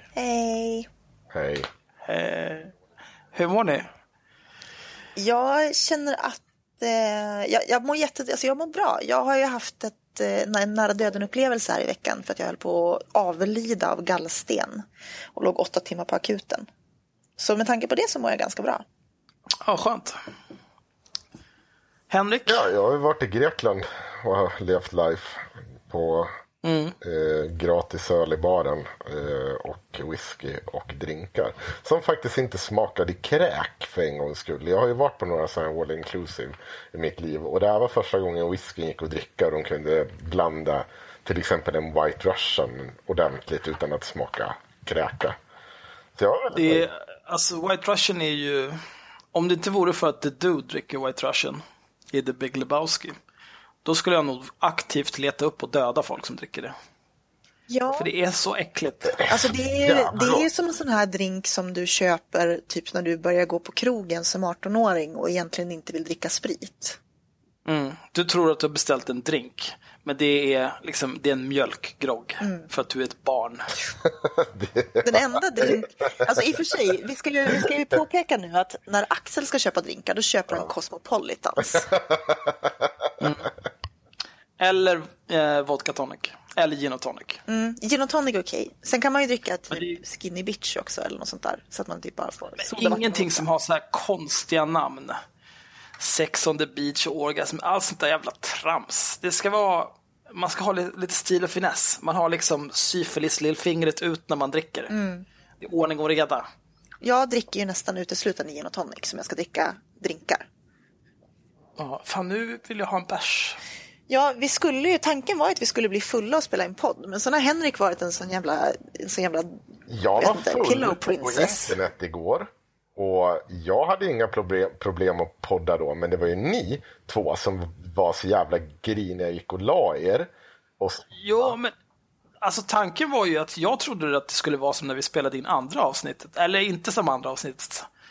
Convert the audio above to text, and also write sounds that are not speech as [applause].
Hej! Hej. Hej. Hur mår ni? Jag känner att eh, jag, jag mår jätte, alltså jag mår bra. Jag har ju haft ett, eh, en nära döden-upplevelse här i veckan för att jag höll på att avlida av gallsten och låg åtta timmar på akuten. Så med tanke på det så mår jag ganska bra. Ja, skönt. Henrik? Ja, jag har ju varit i Grekland och har levt life på eh, gratis öl i baren eh, och whisky och drinkar. Som faktiskt inte smakade kräk för en gångs skull. Jag har ju varit på några sådana här all inclusive i mitt liv och det här var första gången whiskyn gick att dricka och de kunde blanda till exempel en White Russian ordentligt utan att smaka kräka. Det är, alltså, White Russian är ju... Om det inte vore för att The Dude dricker White Russian i The Big Lebowski, då skulle jag nog aktivt leta upp och döda folk som dricker det. Ja, För det är så äckligt. alltså det är, det är som en sån här drink som du köper typ när du börjar gå på krogen som 18-åring och egentligen inte vill dricka sprit. Mm. Du tror att du har beställt en drink, men det är, liksom, det är en mjölkgrogg för att du är ett barn. [laughs] Den enda drink, alltså i och för sig, vi ska ju, vi ska ju påpeka nu att när Axel ska köpa drinkar då köper han Cosmopolitans. Eller eh, vodka tonic. Eller gin och tonic. Mm, gin och tonic är okej. Sen kan man ju dricka typ skinny bitch också eller något sånt där. Så att man typ bara får. Ingenting som har så här konstiga namn. Sex on the beach och orgasm, allt sånt där jävla trams. Det ska vara, man ska ha li- lite stil och finess. Man har liksom syfilis lillfingret ut när man dricker. Det är ordning och reda. Jag dricker ju nästan uteslutande gin och tonic som jag ska dricka drinkar. Ja, fan, nu vill jag ha en bärs. Ja, vi skulle ju, tanken var att vi skulle bli fulla och spela en podd. Men så har Henrik varit en sån jävla, en sån jävla Jag var inte, full pillow på internet igår. Och jag hade inga problem, problem att podda då, men det var ju ni två som var så jävla griniga och gick och la er. Och, Jo, men alltså tanken var ju att jag trodde att det skulle vara som när vi spelade in andra avsnittet. Eller inte som andra avsnittet.